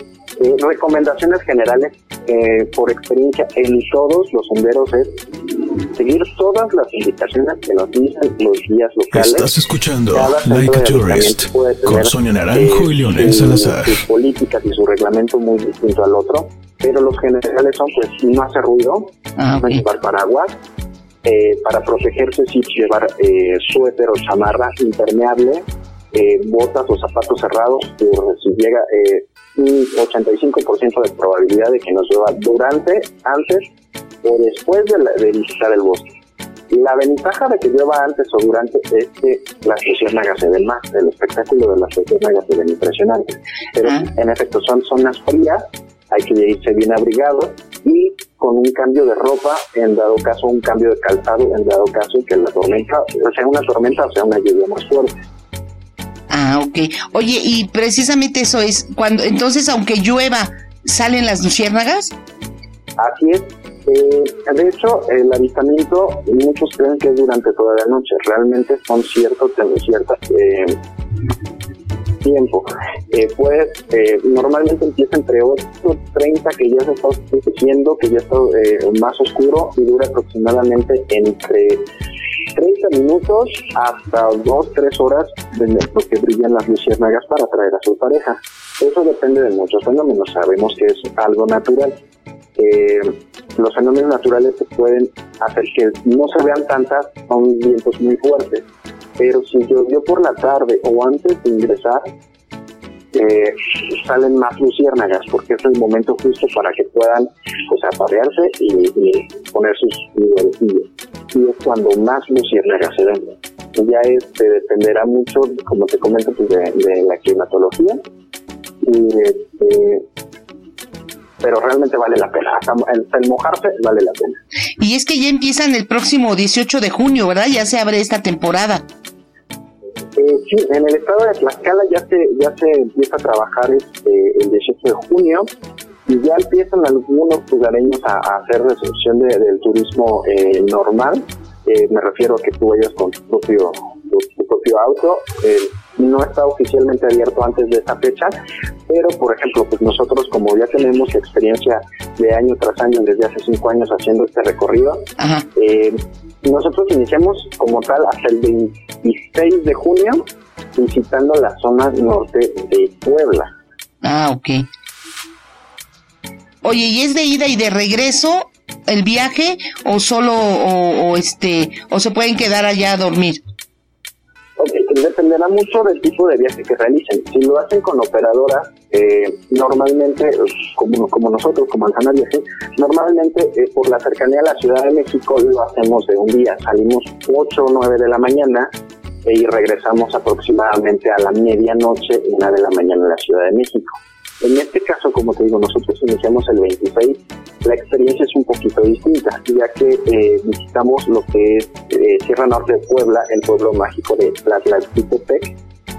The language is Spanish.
Eh, recomendaciones generales, eh, por experiencia, en todos los senderos es seguir todas las indicaciones que nos dicen los guías locales. Estás escuchando Like a Tourist con Sonia Naranjo y Leonel Salazar. Sus políticas y su reglamento muy distinto al otro pero los generales son pues no hace ruido, ah, no llevar paraguas, eh, para protegerse sí llevar eh, suéter o chamarra impermeable, eh, botas o zapatos cerrados, si llega eh, un 85% de probabilidad de que nos llueva durante, antes o después de, visitar el bosque. La ventaja de que llueva antes o durante es que las luciérnagas se ven más, el espectáculo de las luciérnagas se ven impresionante. Pero ah. en efecto son zonas frías hay que irse bien abrigado y con un cambio de ropa, en dado caso un cambio de calzado, en dado caso que la tormenta, sea una tormenta o sea una lluvia más fuerte. Ah, ok. Oye, y precisamente eso es, cuando entonces aunque llueva, ¿salen las luciérnagas? Así es. Eh, de hecho, el avistamiento, muchos creen que es durante toda la noche. Realmente son ciertos, ciertas eh, tiempo. Eh, pues eh, normalmente empieza entre 8.30 que ya se está oscureciendo, que ya está eh, más oscuro y dura aproximadamente entre 30 minutos hasta 2, 3 horas de lo que brillan las luciérnagas para atraer a su pareja. Eso depende de muchos fenómenos, sabemos que es algo natural. Eh, los fenómenos naturales que pueden hacer que no se vean tantas son vientos muy fuertes, pero si llovió por la tarde o antes de ingresar, eh, salen más luciérnagas porque es el momento justo para que puedan pues aparearse y, poner sus niveles y es cuando más luciérnagas se ven. Ya este dependerá mucho como te comento pues, de, la climatología. Y este, pero realmente vale la pena. el, mojarse vale la pena. Y es que ya empiezan el próximo 18 de junio, ¿verdad? Ya se abre esta temporada. Eh, sí, en el estado de Tlaxcala ya se, ya se empieza a trabajar este, el 18 de junio y ya empiezan algunos lugareños a, hacer recepción del turismo eh, normal. Eh, me refiero a que tú vayas con tu propio, tu, propio auto. No está oficialmente abierto antes de esta fecha, pero por ejemplo, pues nosotros como ya tenemos experiencia de año tras año, desde hace cinco años haciendo este recorrido, nosotros iniciamos como tal hasta el 26 de junio visitando la zona norte de Puebla. Ah, ok. Oye, ¿y es de ida y de regreso el viaje o solo o, este o se pueden quedar allá a dormir? Dependerá mucho del tipo de viaje que realicen. Si lo hacen con operadoras, eh, normalmente, como, como nosotros, como Alzana Viaje, normalmente eh, por la cercanía a la Ciudad de México lo hacemos de un día. Salimos 8 o 9 de la mañana y regresamos aproximadamente a la medianoche, una de la mañana en la Ciudad de México. En este caso, como te digo, nosotros iniciamos el 26, la experiencia es un poquito distinta, ya que eh, visitamos lo que es eh, Sierra Norte de Puebla, el pueblo mágico de Tlatlacitepec,